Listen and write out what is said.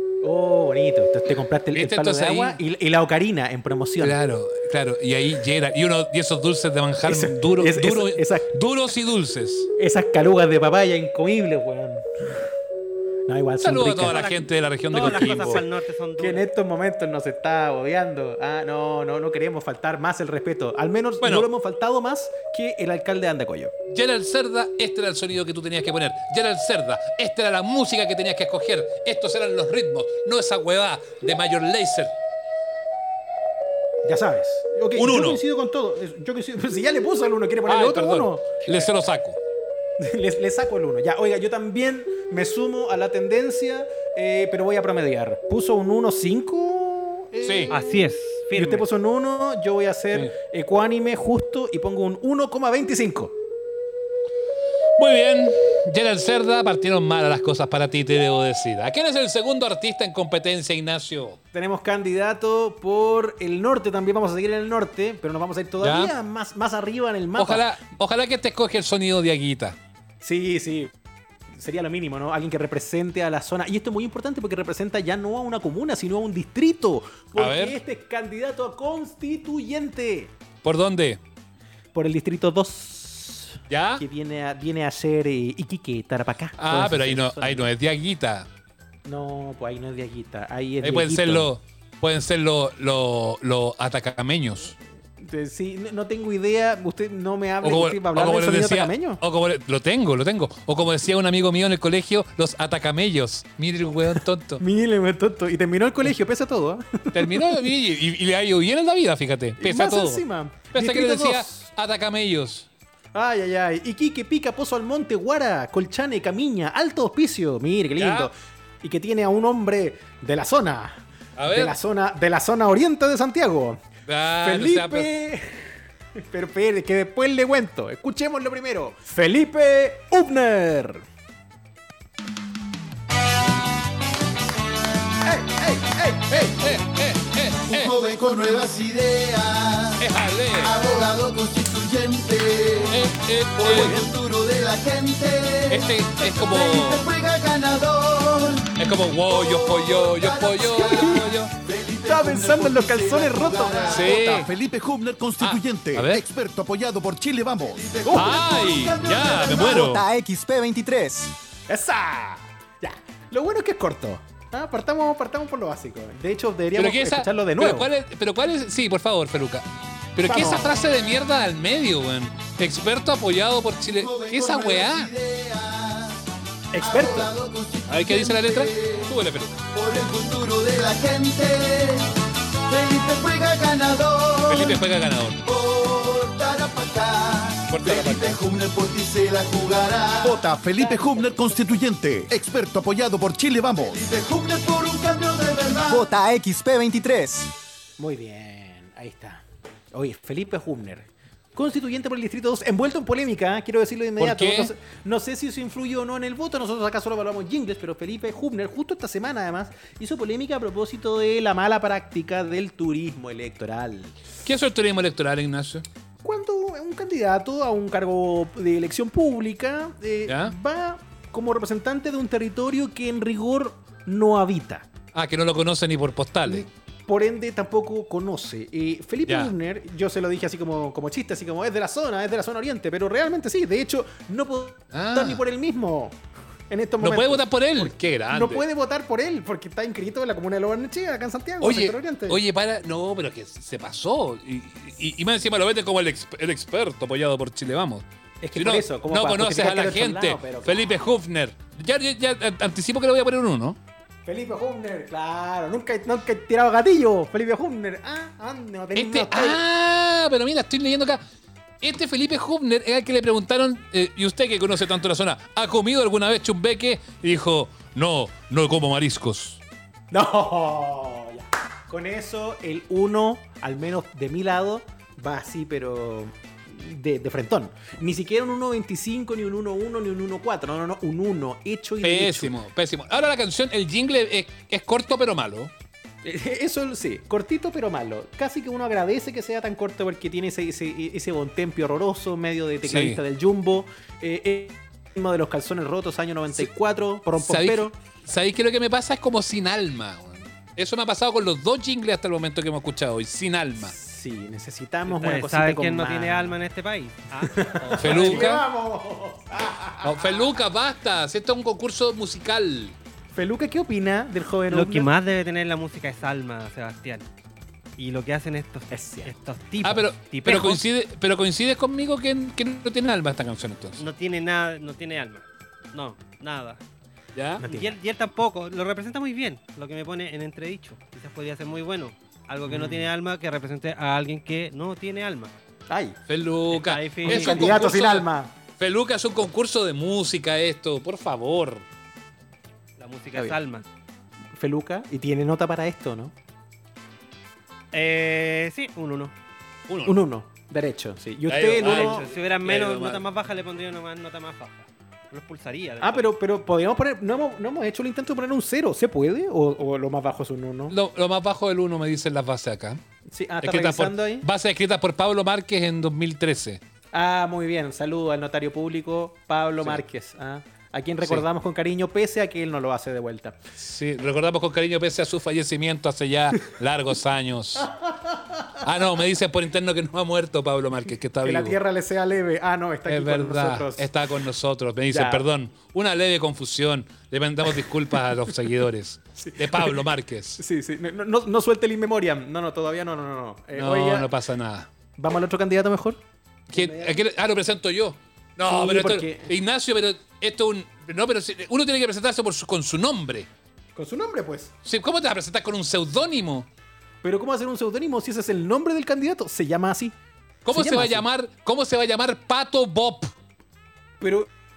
Oh, bonito. Entonces te compraste el, el ¿Viste? palo de Entonces ahí- agua y, y la ocarina en promoción. Claro, claro. Y ahí Gerald. Y, uno, y esos dulces de manjar Ese- duros, ese- duros, esa- duros y dulces. Esas calugas de papaya incomibles, weón. No, igual son Saludos a ricas. toda la gente de la región de Todas las cosas Coquimbo. al norte son que en duras. estos momentos nos está odiando. Ah, no, no, no queremos faltar más el respeto. Al menos Bueno. no lo hemos faltado más que el alcalde de Andacoyo. Gerald Cerda, este era el sonido que tú tenías que poner. Gerald Cerda, esta era la música que tenías que escoger. Estos eran los ritmos, no esa huevada de Mayor Laser. Ya sabes. Ok, Un yo uno. coincido con todo. Es- Yo coincido- pero si ya le puso el uno, quiere ponerle Ay, otro perdón. uno. Le se lo saco. Le, le saco el uno. Ya, oiga, yo también me sumo a la tendencia, eh, pero voy a promediar. Puso un 1-5. Sí. Así es. Y Firme. usted puso un 1, yo voy a ser Sí. ecuánime, justo y pongo un 1,25. Muy bien, Gerald Cerda, partieron mal las cosas para ti, te debo decir. ¿A quién es el segundo artista en competencia, Ignacio? Tenemos candidato por el norte también. Vamos a seguir en el norte, pero nos vamos a ir todavía más, más arriba en el mapa. Ojalá, ojalá que te escoge el sonido de Aguita. Sí, sí. Sería lo mínimo, ¿no? Alguien que represente a la zona. Y esto es muy importante porque representa ya no a una comuna, sino a un distrito. Porque ver. este es candidato a constituyente ¿Por dónde? por el distrito 2. ¿Ya? Que viene a, viene a ser eh, Iquique, Tarapacá. Ah, Entonces, pero ahí no, son- ahí no es de Aguita. No, pues ahí no es de Aguita. Ahí es Ahí de pueden ser Iquitos. los pueden ser los los- los atacameños. Eh, Sí, no, no tengo idea. Usted no me O habla. como, ¿Usted va a o hablar como del les sonido decía, tacameño? o como le- lo tengo, lo tengo. O como decía un amigo mío en el colegio, los atacamellos. Mire el weón tonto. Mire, me tonto. Y terminó el colegio, pesa todo. ¿eh? Terminó y, y- y le ha ido bien en la vida, fíjate. Y Pesa más todo. encima, Pese a que le Distrito decía dos. atacamellos. Ay, ay, ay. Iquique, Pica, Pozo Almonte, Guara, Colchane, Camiña, Alto Hospicio. Mire, qué Ya. lindo. Y que tiene a un hombre de la zona. A De ver. la zona, de la zona oriente de Santiago. Ah, no sea pro- Felipe. Pero, pero, que después le cuento. Escuchémoslo primero. Felipe Ubner. Eh, eh, eh, eh, Un joven con nuevas ideas, eh, jale. abogado constituyente, Eh, eh, por el eh. futuro de la gente. Este es como. Felipe juega ganador. Es como wow, yo pollo, yo pollo, yo, yo. Felipe Estaba Hubner pensando en los por calzones Chile va a rotos. jugar. Sí. Vota Felipe Hubner, constituyente. Ah, a ver. experto apoyado por Chile Vamos. ¡Ay! Ya, me muero. eh, XP23. ¡Esa! Ya. Lo bueno es que es corto. Ah, partamos, partamos por lo básico. De hecho, deberíamos que esa- escucharlo de Pero nuevo. cuál, es, pero cuál es- Sí, por favor, Peluca. Pero ¿qué Vamos. esa frase de mierda al medio, weón? Experto apoyado por Chile. ¿Qué Ah, esa weá? Experto. A ver qué dice la letra. Súbele, Peluca. Por el futuro de la gente. Felipe juega ganador. Felipe juega ganador. Por Tarapacá. Por Tarapacá. Felipe Hubner por ti se la jugará. Vota Felipe Hubner, constituyente. Experto apoyado por Chile Vamos. Felipe Hubner por un cambio de verdad. Muy bien. Ahí está. Oye, Felipe Humner. Constituyente por el Distrito 2, envuelto en polémica, ¿eh? quiero decirlo de inmediato. qué? No, sé, no sé si eso influyó o no en el voto, nosotros acá solo evaluamos jingles, pero Felipe Hubner, justo esta semana además, hizo polémica a propósito de la mala práctica del turismo electoral. ¿Qué es el turismo electoral, Ignacio? cuando un candidato a un cargo de elección pública eh, ¿Ya? va como representante de un territorio que en rigor no habita. Ah, que no lo conoce ni por postales. Por ende, tampoco conoce. Eh, Felipe Ya. Hubner, yo se lo dije así como, como chiste, así como es de la zona, es de la zona oriente, pero realmente sí. De hecho, no puedo Ah. votar ni por él mismo en estos No momentos. puede votar por él. Qué grande. No puede votar por él porque está inscrito en la comuna de Los Barnechea, acá en Santiago, Oye, sector oriente. oye, para. No, pero que se pasó. Y, y- y más encima lo vete como el, ex- el experto apoyado por Chile, vamos. Es que Si por no, eso, como no para conoces a justificar la que era otro gente. lado, pero- Felipe Hufner. Ya, ya, ya, eh, anticipo que le voy a poner un uno. Felipe Humner, claro, nunca, nunca he tirado gatillo. Felipe Humner, ah, ah, no tenía Este, ah, pero mira, estoy leyendo acá. Este Felipe Hubner es al que le preguntaron, eh, y usted que conoce tanto la zona, ¿ha comido alguna vez chumbeque? Y dijo, no, no como mariscos. No, ya. con eso el 1, al menos de mi lado, va así, pero de, de frentón. Ni siquiera un 1.25, ni un 1.1, ni un 1.4. No, no, no, un 1, hecho y derecho. Pésimo, pésimo. Ahora la canción, el jingle es, es corto pero malo. Eso sí, cortito pero malo. Casi que uno agradece que sea tan corto porque tiene ese, ese, ese bontempio horroroso, medio de tecladista Sí. del Jumbo. Eh, eh, uno de los calzones rotos, año 94, por un ¿Sabéis, pompero. sabéis que lo que me pasa es como sin alma? weón? Eso me ha pasado con los dos jingles hasta el momento que hemos escuchado hoy, sin alma. Sí, necesitamos una Eh, ¿Sabe cosita con quién no más. tiene alma en este país? Ah, oh. Feluca, ¡Vamos! no, Feluca, basta. Si esto es un concurso musical. Feluca, ¿qué opina del joven Lo Omner? que más debe tener la música es alma, Sebastián. Y lo que hacen estos, Es cierto. estos tipos. Ah, pero, tipejos, pero coincide, pero coincide conmigo que, que no tiene alma esta canción entonces. No tiene nada, no tiene alma. No, nada. ¿Ya? No tiene. Y él, y él tampoco. Lo representa muy bien, lo que me pone en entredicho. Quizás podría ser muy bueno. Algo Mm. que no tiene alma que represente a alguien que no tiene alma. Ay, Feluca. Está difícil. es Un un candidato concurso sin de- alma. Feluca es un concurso de música esto, por favor. La Está música es bien. alma. Feluca, y tiene nota para esto, ¿no? Eh, sí, un 1. Uno. Un 1, derecho. Sí. Y Ya usted, el iba mal. uno- Si hubiera Ya, menos lo nota mal. más baja, le pondría una más- nota más baja. lo expulsaría. del Ah, país. pero, pero podríamos poner. No hemos, no hemos hecho el intento de poner un cero. ¿Se puede? ¿O, o lo más bajo es un uno? Lo, lo más bajo del 1 me dicen las bases acá. Sí, ah, está Escritas por, revisando ahí. bases escritas por Pablo Márquez en 2013. Ah, muy bien. Saludo al notario público Pablo Márquez. ah, a quien recordamos con cariño, pese a que él no lo hace de vuelta. Sí, recordamos con cariño pese a su fallecimiento hace ya largos años. Ah, no, me dicen por interno que no ha muerto Pablo Márquez, que está que vivo. la tierra le sea leve. Ah, no, está aquí es con verdad, nosotros. está con nosotros. Me dicen, Ya. perdón, una leve confusión. Le mandamos disculpas a los seguidores de Pablo Márquez. Sí, sí. No, no, no suelte el in memoriam. No, no, todavía no, no, no. no. Eh, No, oiga, no pasa nada. ¿Vamos al otro candidato mejor? ¿Quién- a quién- ah, lo presento yo. No, Sí, pero esto- porque- Ignacio, pero esto es un. No, pero si- uno tiene que presentarse por su- con su nombre. Con su nombre, pues. Sí, ¿Cómo te vas a presentar con un seudónimo? Pero ¿cómo hacer un seudónimo si ese es el nombre del candidato? Se llama así. ¿Cómo se, Se llama va a así. llamar? ¿Cómo se va a llamar Pato Bob? Pero